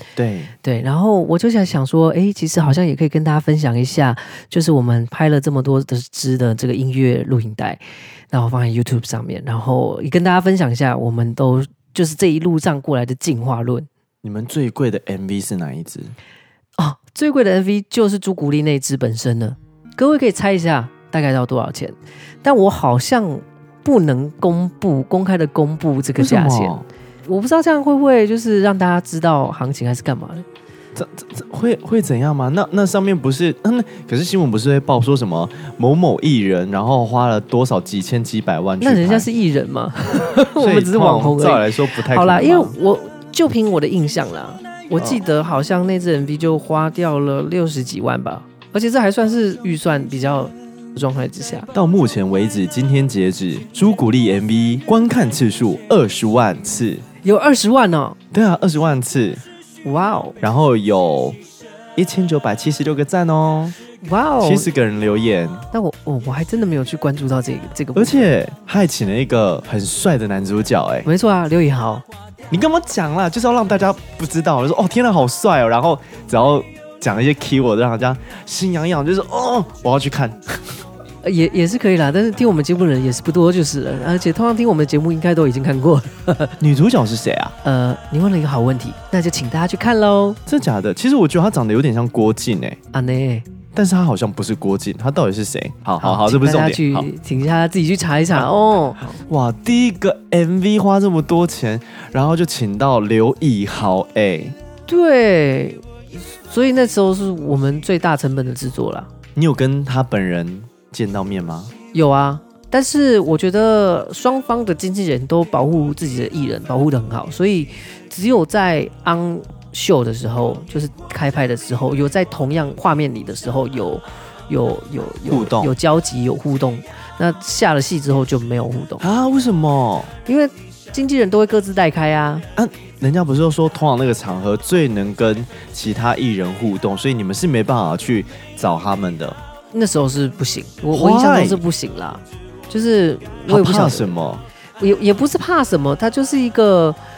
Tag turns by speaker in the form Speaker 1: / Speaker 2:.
Speaker 1: 对，
Speaker 2: 对。然后我就想想说，哎，其实好像也可以跟大家分享一下，就是我们拍了这么多的支的这个音乐录影带，然后放在 YouTube 上面，然后也跟大家分享一下我们都就是这一路上过来的进化论。
Speaker 1: 你们最贵的 MV 是哪一支？
Speaker 2: 哦，最贵的 MV 就是朱古力那一支本身了。各位可以猜一下大概要多少钱，但我好像不能公布公开的公布这个价
Speaker 1: 为什
Speaker 2: 钱，
Speaker 1: 么
Speaker 2: 我不知道这样会不会就是让大家知道行情还是干嘛的。
Speaker 1: 这会会怎样吗？那那上面不是，嗯，可是新闻不是会报说什么某某艺人，然后花了多少几千几百万去
Speaker 2: 那
Speaker 1: 拍？
Speaker 2: 人家是艺人嘛， 我
Speaker 1: 所以
Speaker 2: 们只是网红
Speaker 1: 通常照
Speaker 2: 而已。
Speaker 1: 来说不太
Speaker 2: 好啦，
Speaker 1: 可能哦
Speaker 2: 因为
Speaker 1: 吧
Speaker 2: 我就凭我的印象啦，我记得好像那支 MV 就花掉了六十几万吧，而且这还算是预算比较的状态之下。
Speaker 1: 到目前为止，今天截止，朱古力 MV 观看次数二十万次，
Speaker 2: 有二十万哦，
Speaker 1: 对啊，二十万次，
Speaker 2: 哇哦，
Speaker 1: 然后有一千九百七十六个赞哦，
Speaker 2: 哇哦，
Speaker 1: 七十个人留言，
Speaker 2: 但我哦我我还真的没有去关注到这个这个部
Speaker 1: 而
Speaker 2: 分，
Speaker 1: 且还请了一个很帅的男主角、哎。
Speaker 2: 没错啊，刘以豪，
Speaker 1: 你干嘛讲啦？就是要让大家不知道，就说哦，天呐，好帅哦！然后只要讲一些 key word，让大家心痒痒，就是哦，我要去看。
Speaker 2: 呃也也是可以啦，但是听我们节目的人也是不多就是了，而且通常听我们节目应该都已经看过了。
Speaker 1: 女主角是谁啊？
Speaker 2: 呃，你问了一个好问题，那就请大家去看喽。
Speaker 1: 真的假的？其实我觉得她长得有点像郭靖哎、
Speaker 2: 啊内，
Speaker 1: 但是她好像不是郭靖，她到底是谁？好好好，
Speaker 2: 请
Speaker 1: 这不是重
Speaker 2: 大家
Speaker 1: 点。好
Speaker 2: 去，请大家自己去查一查哦。
Speaker 1: 哇，第一个 MV 花这么多钱，然后就请到刘以豪哎、
Speaker 2: 对，所以那时候是我们最大成本的制作啦。
Speaker 1: 你有跟他本人见到面吗？
Speaker 2: 有啊，但是我觉得双方的经纪人都保护自己的艺人，保护的很好，所以只有在 on 秀的时候，就是开拍的时候，有在同样画面里的时候有。有有有
Speaker 1: 互动
Speaker 2: 有交集，有互动。那下了戏之后就没有互动，
Speaker 1: 啊，为什么？
Speaker 2: 因为经纪人都会各自带开啊。
Speaker 1: 人家不是都说，通常那个场合最能跟其他艺人互动，所以你们是没办法去找他们的。
Speaker 2: 那时候是不行，我我印象中是不行啦。就是我
Speaker 1: 他
Speaker 2: 也不晓
Speaker 1: 怕
Speaker 2: 得
Speaker 1: 什么？
Speaker 2: 也也不是怕什么，他就是一个